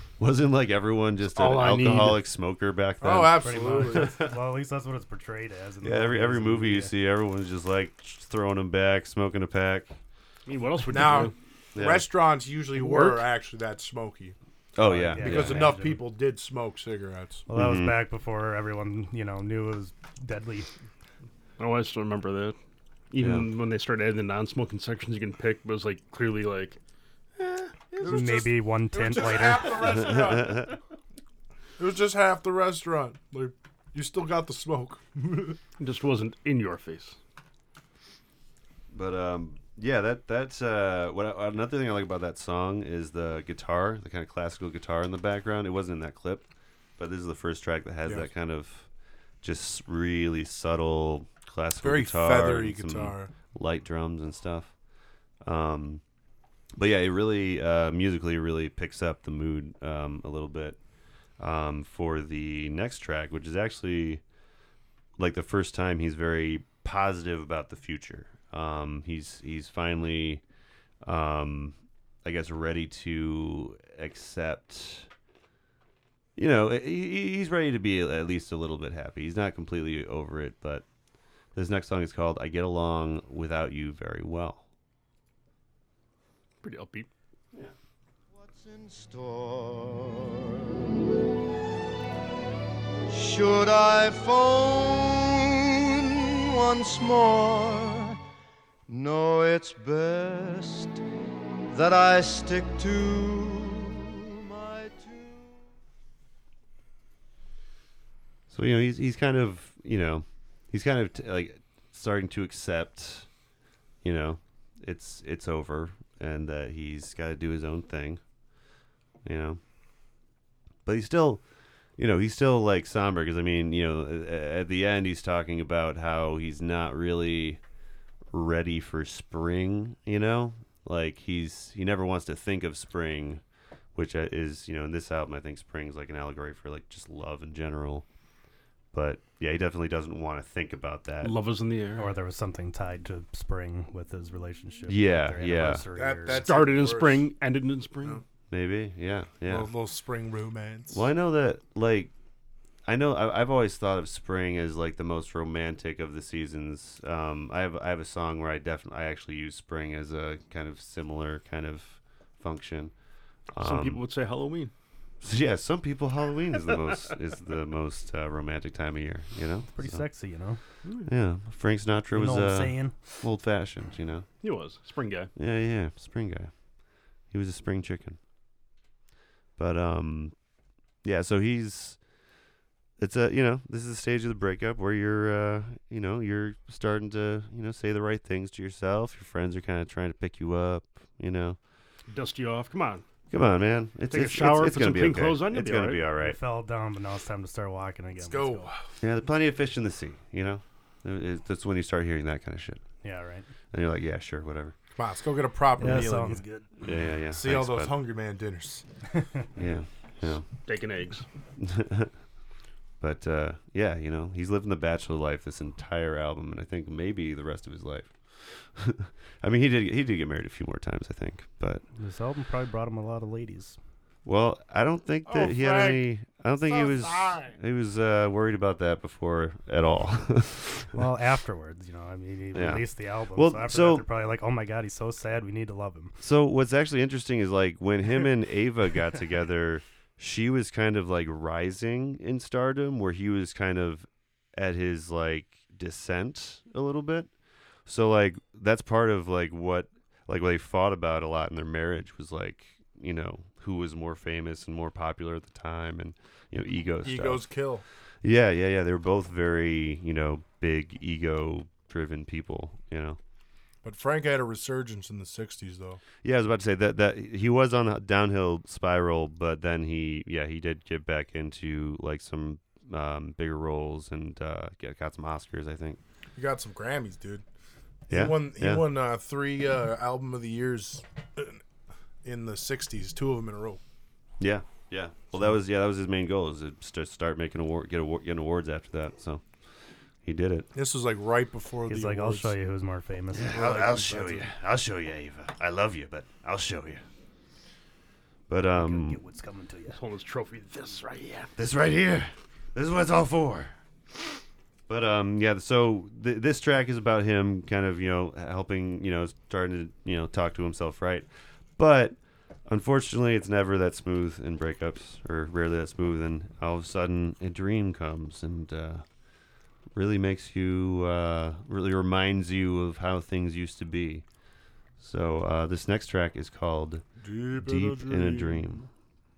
wasn't like everyone just an all I need. alcoholic smoker back then. Oh, Pretty absolutely. much. well, at least that's what it's portrayed as. In the yeah, every movies every and movie you media. see, everyone's just like throwing them back, smoking a pack. I mean, what else would Now- you do? Yeah. Restaurants usually Work. were actually that smoky oh yeah, Yeah, because yeah. enough Imagine. people did smoke cigarettes. Well, that Mhm. was back before everyone, you know, knew it was deadly. Oh, I still remember that. Even when they started adding the non-smoking sections, you can pick, but it was like clearly like Maybe one It was tint just later. half the restaurant. it was just half the restaurant. Like you still got the smoke. it just wasn't in your face. But um, yeah, that that's uh, what I, another thing I like about that song is the guitar, the kind of classical guitar in the background. It wasn't in that clip, but this is the first track that has Yes. that kind of just really subtle classical Very guitar, feathery and some guitar. light drums and stuff. Um, but yeah, it really uh, musically really picks up the mood um, a little bit um, for the next track, which is actually like the first time he's very positive about the future. Um, he's he's finally, um, I guess, ready to accept. You know, he- he, he's ready to be at least a little bit happy. He's not completely over it, but this next song is called "I Get Along Without You Very Well." Pretty upbeat. What's in store? Should I phone once more? No, it's best that I stick to my tune. So you know he's he's kind of you know he's kind of t- like starting to accept you know it's it's over and that he's got to do his own thing you know but he's still you know he's still like somber because I mean you know a- a- at the end he's talking about how he's not really ready for spring you know like he's he never wants to think of spring which uh, is you know in this album I think spring's like an allegory for like just love in general but yeah, he definitely doesn't want to think about that. Love is in the air. Or there was something tied to spring with his relationship. Yeah, their yeah. anniversary That- or- that's- Started in Worse. spring, ended in spring. Maybe, yeah, yeah. Little, little spring romance. Well, I know that like, I know I, I've always thought of spring as like the most romantic of the seasons. Um, I have I have a song where I definitely I actually use spring as a kind of similar kind of function. Some Um, people would say Halloween. yeah, some people Halloween is the most is the most uh, romantic time of year. You know, pretty So, sexy, you know. Yeah, Frank Sinatra You was know what I'm uh, saying? old fashioned. You know. He was spring guy. Yeah, yeah, spring guy. He was a spring chicken. But um yeah, so he's it's a, you know, this is the stage of the breakup where you're uh, you know, you're starting to, you know, say the right things to yourself. Your friends are kind of trying to pick you up, you know. Dust you off. Come on. Come on, man. It's Take a it's, shower, it's, it's put gonna some be clean okay. clothes on, you'll It's be gonna all be all I right. fell down, but now it's time to start walking again. Let's go. Yeah, there's plenty of fish in the sea, you know. It- it- That's when you start hearing that kind of shit. Yeah, right. And you're like, yeah, sure, whatever. Come on, let's go get a proper Yeah, meal. and sounds good. Yeah, yeah, yeah. See all Thanks, those bud. Hungry Man dinners. Yeah, yeah. Bacon eggs. but uh, yeah, you know, he's living the bachelor life this entire album, and I think maybe the rest of his life. I mean, he did he did get married a few more times, I think. But This album probably brought him a lot of ladies. well, I don't think that Oh, he had Frank. any. I don't think he So was sorry. he was uh, worried about that before at all. Well, afterwards, you know, I mean, he Yeah. released the album. Well, so after so- that, they're probably like, "Oh my God, he's so sad. We need to love him." so what's actually interesting is like when him and Ava got together, she was kind of like rising in stardom, where he was kind of at his like descent a little bit. So like that's part of like what like what they fought about a lot in their marriage was like you know who was more famous and more popular at the time and you know ego stuff. Egos kill. Yeah, yeah, yeah. They were both very you know big ego driven people. You know. But Frank had a resurgence in the '60s, though. Yeah, I was about to say that that he was on a downhill spiral, but then he yeah he did get back into like some um, bigger roles and uh, get, got some Oscars I think. He got some Grammys, dude. Yeah, He won. He yeah. won uh, three uh, album of the years in the '60s, two of them in a row. Yeah, yeah. Well, that was yeah that was his main goal is to st- start making award get award getting awards after that. So he did it. This was like right before He's the like, awards. "I'll show you who's more famous." I'll, I'll show you. I'll show you, Ava. I love you, but I'll show you. But um, Get what's coming to you. Hold this trophy. This right here. This right here. This is what it's all for. But um, yeah. So th- this track is about him, kind of you know helping you know starting to you know talk to himself, right? But unfortunately, it's never that smooth in breakups, or rarely that smooth. And all of a sudden, a dream comes and uh, really makes you uh, really reminds you of how things used to be. So uh, this next track is called Deep, "Deep in a Dream."